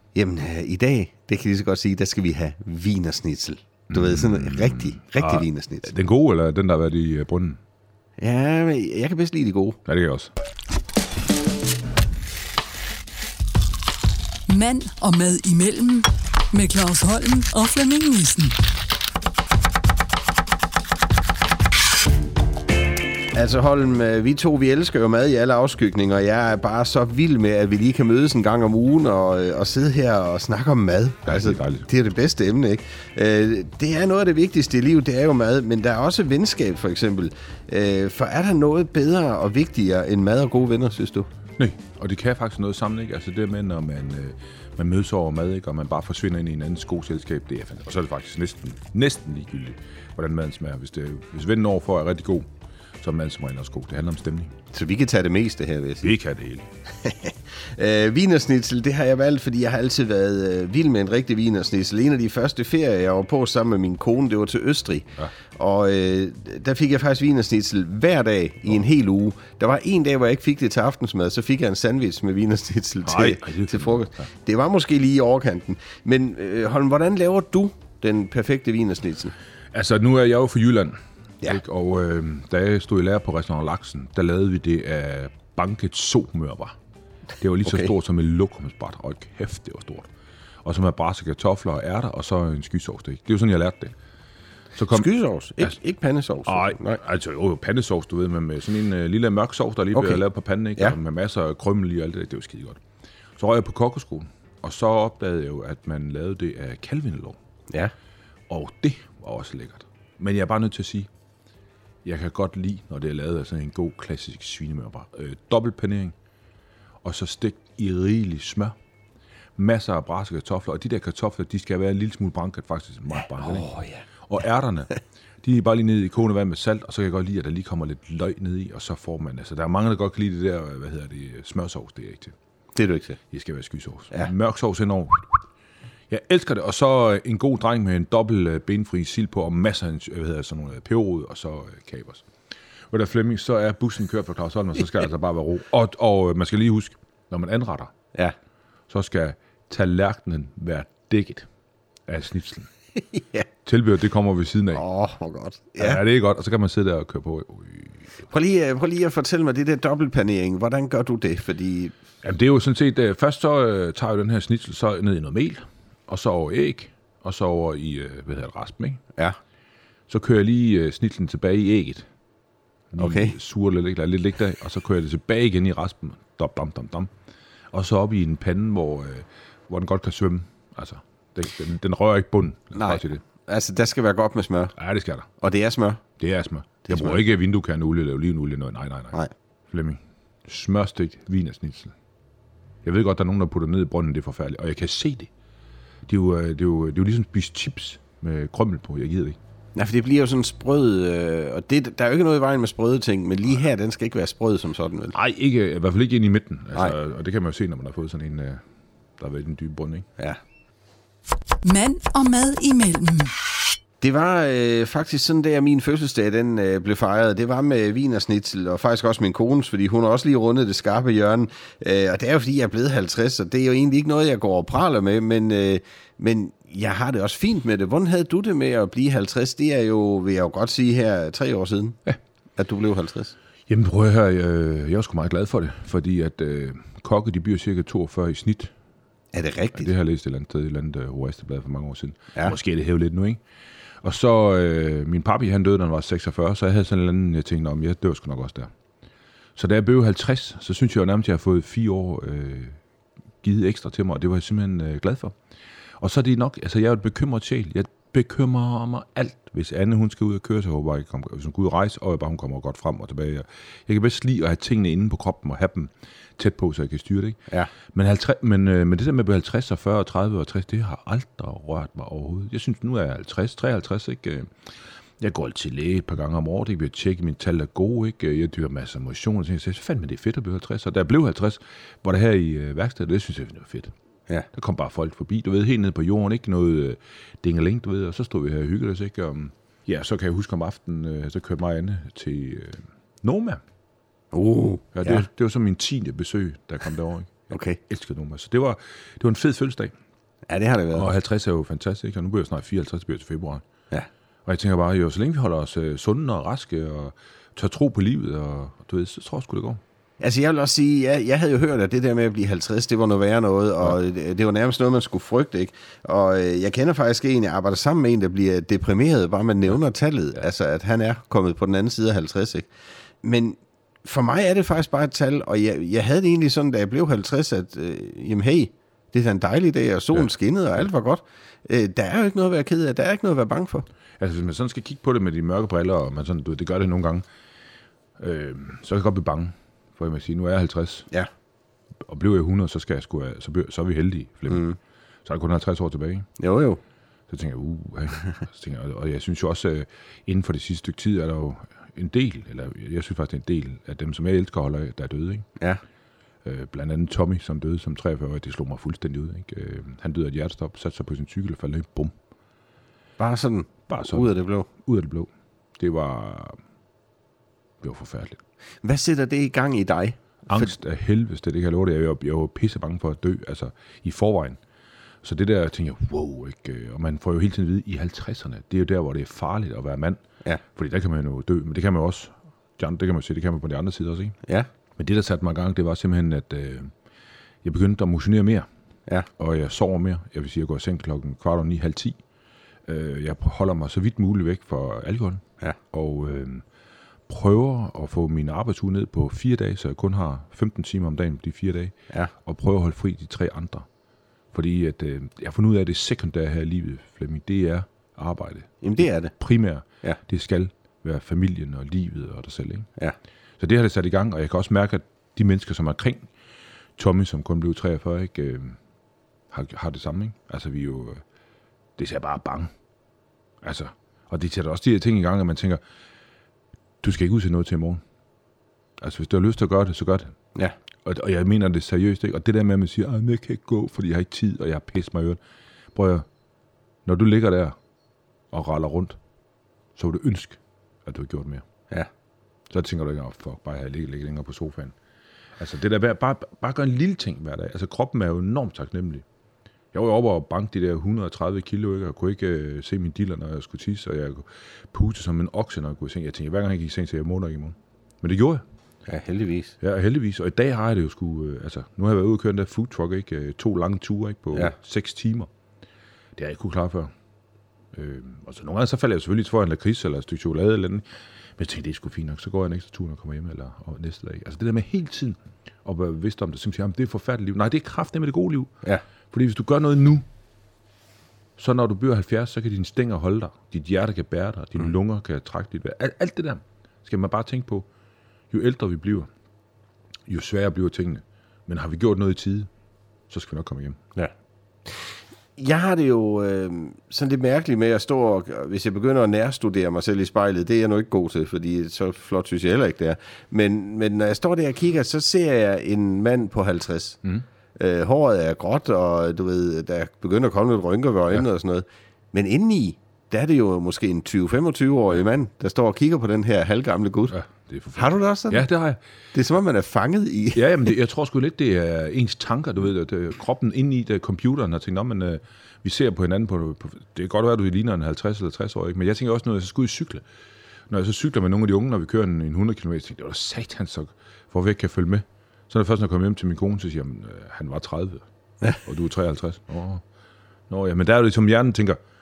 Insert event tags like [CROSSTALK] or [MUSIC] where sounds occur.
Jamen, øh, i dag, det kan jeg lige så godt sige, der skal vi have vinersnitzel. Du mm. ved, sådan en rigtig, rigtig Ah. ah. vinersnitzel. Den gode, eller den, der har været i øh, brunden? Ja, men jeg kan bedst lide det gode. Ja, det kan jeg også. Mand og mad imellem med Claus Holm og Flemming Nissen. Altså Holm, øh, vi to, vi elsker jo mad i alle afskygninger. Jeg er bare så vild med, at vi lige kan mødes en gang om ugen og, øh, og sidde her og snakke om mad. Altså, er dejligt. det er det bedste emne, ikke? Øh, det er noget af det vigtigste i livet, det er jo mad, men der er også venskab, for eksempel. Øh, for er der noget bedre og vigtigere end mad og gode venner, synes du? Nej, og det kan faktisk noget sammen, ikke? Altså det med, når man, øh, man mødes over mad, ikke? Og man bare forsvinder ind i en andens gode selskab, det er fantastisk. Og så er det faktisk næsten, næsten ligegyldigt, hvordan maden smager. Hvis, det, hvis vennen overfor er rigtig god, så er maden som regel også god. Det handler om stemning. Så vi kan tage det meste her, vil jeg sige. Det kan det hele. Øh, vinersnitzel, det har jeg valgt, fordi jeg har altid været øh, vild med en rigtig vinersnitzel. En af de første ferier, jeg var på sammen med min kone, det var til Østrig. Ja. Og øh, der fik jeg faktisk vinersnitzel hver dag i en hel uge. Der var en dag, hvor jeg ikke fik det til aftensmad, så fik jeg en sandwich med vinersnitzel Ej, ej, til, det er til fint. frokost. Ja. Det var måske lige i overkanten. Men øh, Holm, hvordan laver du den perfekte vinersnitzel? Altså, nu er jeg jo fra Jylland, Ja. ja. ikke? og øh, da jeg stod i lære på restaurant Laksen, der lavede vi det af banket somørbar. Det var lige så Okay. okay. stort som et lokumsbræt, og kæft, det var stort. Og så med brase kartofler og ærter, og så en skysovs. Det er jo sådan, jeg lærte det. Så kom, Skysovs, ikke, Altså- ikke pandesovs. Nej, nej, altså jo, pandesovs, du ved, men med sådan en øh, lille mørk sovs, der lige Okay. okay. bliver lavet på panden, ikke? Ja. Ja. Og med masser af krymmel i og alt det der, det var skide godt. Så røg jeg på kokkeskolen, og så opdagede jeg jo, at man lavede det af kalvindelov. Ja. Og det var også lækkert. Men jeg er bare nødt til at sige, jeg kan godt lide, når det er lavet af sådan en god klassisk svinemørbar. Øh, dobbelt panering, og så stegt i rigelig smør. Masser af brasse kartofler, og de der kartofler, de skal være en lille smule branket, faktisk meget branket. Åh, oh, ja. Og ærterne, de er bare lige nede i kogende vand med salt, og så kan jeg godt lide, at der lige kommer lidt løg ned i, og så får man, altså der er mange, der godt kan lide det der, øh, hvad hedder det, smørsovs, det er jeg ikke til. Det er du ikke til. Det skal være skysovs. Ja. Ja. Mørk sovs henover. Jeg elsker det. Og så øh, en god dreng med en dobbelt øh, benfri sild på, og masser af øh, hvad hedder, sådan nogle øh, peberrod, og så øh, kapers. Og der Flemming, så er bussen kørt fra Claus Holm, og så skal der altså bare være ro. Og, og øh, man skal lige huske, når man anretter, Ja. så skal tallerkenen være dækket af snitslen. [LAUGHS] ja. Tilbehøret, det kommer ved siden af. Åh, oh, hvor godt. Ja. ja, det er godt. Og så kan man sidde der og køre på. Øh, Prøv lige, prøv lige at fortælle mig det der dobbeltpanering. Hvordan gør du det? Fordi Jamen, det er jo sådan set, øh, først så øh, tager jeg den her snitsel så ned i noget mel, og så over æg, og så over i, øh, hvad hedder det, raspen, ikke? ja, Så kører jeg lige øh, snitslen tilbage i ægget. Lige Okay. Suger lidt, lader lidt ligge der, og så kører jeg det tilbage igen i raspen. Dom, dom, dom, dom. Og så op i en pande, hvor, øh, hvor den godt kan svømme. Altså, den, den, den rører ikke bunden. Lad os bare nej. sige Det. Altså, der skal være godt med smør. Ja, det skal der. Og det er smør. Det er smør. jeg smør. bruger ikke vinduekærneolie eller olivenolie. Nej, nej, nej. Nej. Flemming. Smørstegt vinersnitzel. Jeg ved godt, der er nogen, der putter det ned i brønden, det er forfærdeligt. Og jeg kan se det. Det er jo, øh, det er jo, det er jo ligesom at spise chips med krømmel på. Jeg gider det ikke. Nej, for det bliver jo sådan sprød, øh, og det, der er jo ikke noget i vejen med sprøde ting, men lige her, den skal ikke være sprød som sådan, vel? Nej, ikke, i hvert fald ikke ind i midten. Nej. Altså, og det kan man jo se, når man har fået sådan en, øh, der har været i den dybe bund. Ikke? Ja. Mand og mad imellem. Det var øh, faktisk sådan der, min fødselsdag den øh, blev fejret. Det var med vin og snitsel, og faktisk også min kones, fordi hun har også lige rundet det skarpe hjørne. Øh, og det er jo fordi, jeg er blevet 50, og det er jo egentlig ikke noget, jeg går og praler med, men, øh, men jeg har det også fint med det. Hvordan havde du det med at blive 50? Det er jo, vil jeg jo godt sige her, tre år siden, ja. at du blev 50. Jamen prøv at høre, øh, jeg er sgu meget glad for det, fordi at øh, kokke, de bliver cirka 42 i snit. Er det Ja, rigtigt? det har jeg læst et eller andet sted, et eller andet uh, Oasteblad for mange år siden. Ja. Ja. Måske er det hævet lidt nu, ikke? Og så, øh, min papi, han døde, da han var 46, så jeg havde sådan en eller anden, jeg tænkte, om jeg dør sgu nok også der. Så da jeg blev 50, så synes jeg jo nærmest, at jeg har fået fire år øh, givet ekstra til mig, og det var jeg simpelthen øh, glad for. Og så er det nok, altså jeg er jo et bekymret sjæl. Jeg bekymrer mig alt. Hvis Anne, hun skal ud og køre, så håber jeg, ikke, hun kommer- hvis hun skal ud og rejse, og jeg bare, hun kommer godt frem og tilbage. Jeg kan bedst lide at have tingene inde på kroppen og have dem tæt på, så jeg kan styre det. Ikke? Ja. Men, 50, men, øh, men det der med at blive 50 og 40 og 30 og 60, det har aldrig rørt mig overhovedet. Jeg synes, nu er jeg 50, 53, ikke? Øh, Jeg går altid til læge et par gange om året, ikke? Vi tjekke, at mine tal er gode, ikke? Jeg dyrer masser af motion, og tænker, så fandme, det er fedt at blive 50. Og da jeg blev 50, var det her i øh, værkstedet, det synes jeg, det var fedt. Ja. Der kom bare folk forbi, du ved, helt ned på jorden, ikke noget øh, dingeling, du ved, og så stod vi her og hyggede os, ikke? Og, mm, ja, så kan jeg huske om aftenen, øh, så kørte mig og Anne til øh, Noma. Uh, Ja, det, ja. Var, det var så min tiende besøg, der kom derover, ikke? Okay. elskede nummer. Så det var, det var en fed fødselsdag. Ja, det har det været. Og 50 er jo fantastisk, og nu bliver jeg snart 54, bliver jeg til februar. Ja. Og jeg tænker bare, jo, så længe vi holder os øh, sunde og raske og tør tro på livet, og du ved, så tror jeg sgu, det går. Altså, jeg vil også sige, jeg, jeg havde jo hørt, at det der med at blive 50, det var noget værre noget, og det, det var nærmest noget, man skulle frygte, ikke? Og øh, jeg kender faktisk en, jeg arbejder sammen med en, der bliver deprimeret, bare man nævner tallet, ja. altså at han er kommet på den anden side af 50, ikke? Men for mig er det faktisk bare et tal, og jeg, jeg havde det egentlig sådan, da jeg blev 50, at øh, jamen hey, det er da en dejlig dag, og solen ja. skinnede, og alt var godt. Øh, der er jo ikke noget at være ked af, der er ikke noget at være bange for. Altså, hvis man sådan skal kigge på det med de mørke briller, og man sådan, du ved, det gør det nogle gange, øh, så kan jeg godt blive bange. For jeg må sige, nu er jeg 50, Ja, og bliver jeg 100, så, skal jeg sgu, øh, så, bliver, så er vi heldige, Flemming. Mm. Så er der kun 50 år tilbage. jo jo. Så tænker jeg, uh, [LAUGHS] så tænker jeg, og jeg synes jo også, øh, inden for det sidste stykke tid, er der jo en del, eller jeg synes faktisk, det er en del af dem, som jeg elsker og holder af, der er døde, ikke? Ja, Øh, blandt andet Tommy, som døde som 43-årig, det slog mig fuldstændig ud, ikke? Øh, han døde af et hjertestop, satte sig på sin cykel og faldt ned, bum, bare sådan, Bare sådan. ud af det blå. ud af det blå. Det var, det var forfærdeligt. Hvad sætter det i gang i dig? Angst af helvede, det kan jeg love dig. Jeg var, jeg var pisse bange for at dø, altså i forvejen. Så det der, tænker jeg, wow, ikke? Øh, Og man får jo hele tiden at vide, i 50'erne, det er jo der, hvor det er farligt at være mand. Ja. Fordi der kan man jo dø, men det kan man jo også. De andre, det kan man jo se, det kan man på de andre sider også, ikke? Ja, Men det, der satte mig i gang, det var simpelthen, at øh, jeg begyndte at motionere mere, ja, og jeg sover mere. Jeg vil sige, jeg går i seng klokken kvart over ni, halv ti. Øh, jeg holder mig så vidt muligt væk fra alkohol ja. og øh, prøver at få min arbejdsuge ned på fire dage, så jeg kun har 15 timer om dagen på de fire dage, Ja. og prøver at holde fri de tre andre. Fordi at, øh, jeg har fundet ud af, at det sekundære her i livet, Flemming, det er arbejde. Jamen, det er det. Primært, Ja. det skal være familien og livet og dig selv. Ikke? Ja. Så det har det sat i gang, og jeg kan også mærke, at de mennesker, som er omkring Tommy, som kun blev 43, ikke, øh, har, har det samme. Ikke? Altså, vi er jo... Øh, det ser bare bange. Altså, og det sætter også de her ting i gang, at man tænker, du skal ikke udsætte noget til i morgen. Altså, hvis du har lyst til at gøre det, så gør det. Ja. Og, og jeg mener det seriøst, ikke? Og det der med, at man siger, "Ej, men jeg kan ikke gå, fordi jeg har ikke tid, og jeg har pisset mig i øret. Prøv at, høre. når du ligger der og raller rundt, så vil du ønske, at du havde gjort mere. Ja. Så tænker du ikke, oh, fuck, bare jeg ligger ligge længere på sofaen. Altså det der, bare, bare, bare gør en lille ting hver dag. Altså kroppen er jo enormt taknemmelig. Jeg var jo oppe og banke de der 130 kilo, ikke? og kunne ikke øh, se min diller, når jeg skulle tisse, og jeg kunne puste som en okse, når jeg kunne se. Jeg tænkte, hver gang jeg gik i seng, så jeg må nok ikke i morgen. Men det gjorde jeg. Ja, heldigvis. Ja, og heldigvis. Og i dag har jeg det jo sgu... Øh, altså, nu har jeg været ude og køre den der food truck, ikke? Øh, To lange ture, ikke? På Ja. ja. 6 timer. Det har jeg ikke kunne klare før. Øh, og så nogle gange, så falder jeg selvfølgelig for en lakrids eller et stykke chokolade eller andet. Men jeg tænkte, det er sgu fint nok. Så går jeg en ekstra tur, når jeg kommer hjem, eller og næste dag. Altså det der med hele tiden at være bevidst om det, som siger, "Jamen, det er et forfærdeligt liv. Nej, det er kraften med det gode liv. Ja. Fordi hvis du gør noget nu, så når du bliver 70, så kan dine stænger holde dig. Dit hjerte kan bære dig. Dine mm. lunger kan trække dit vejr. Alt, alt det der skal man bare tænke på. Jo ældre vi bliver, jo sværere bliver tingene. Men har vi gjort noget i tide, så skal vi nok komme hjem. Ja. Jeg har det jo øh, sådan lidt mærkeligt med at stå og, hvis jeg begynder at nærstudere mig selv i spejlet, det er jeg nu ikke god til, fordi så flot synes jeg heller ikke, det er. Men, men når jeg står der og kigger, så ser jeg en mand på 50. Mm. Øh, håret er gråt, og du ved, der begynder at komme lidt rynker ved øjnene ja. og sådan noget. Men indeni, der er det jo måske en 20-25-årig mand, der står og kigger på den her halvgamle gut. Ja. Ja, det er forfærdeligt. Har du det også sådan? Ja, det har jeg. Det er som om, man er fanget i... Ja, jamen, det, jeg tror sgu lidt, det er ens tanker, du ved, at øh, kroppen inde i det, computeren har tænkt, "Nå, men øh, vi ser på hinanden på, på, det kan godt være, at du ligner en 50 eller 60 år, ikke? men jeg tænker også, når jeg så skal ud og cykle, når jeg så cykler med nogle af de unge, når vi kører en, en 100 km, så tænker jeg, det var da satan, så, hvor vi ikke kan følge med. Så er det først, når jeg kommer hjem til min kone, så siger jeg, "Jamen, øh, han var 30, ja. og du er 53. Nå, Nå ja, men der er det som hjernen tænker,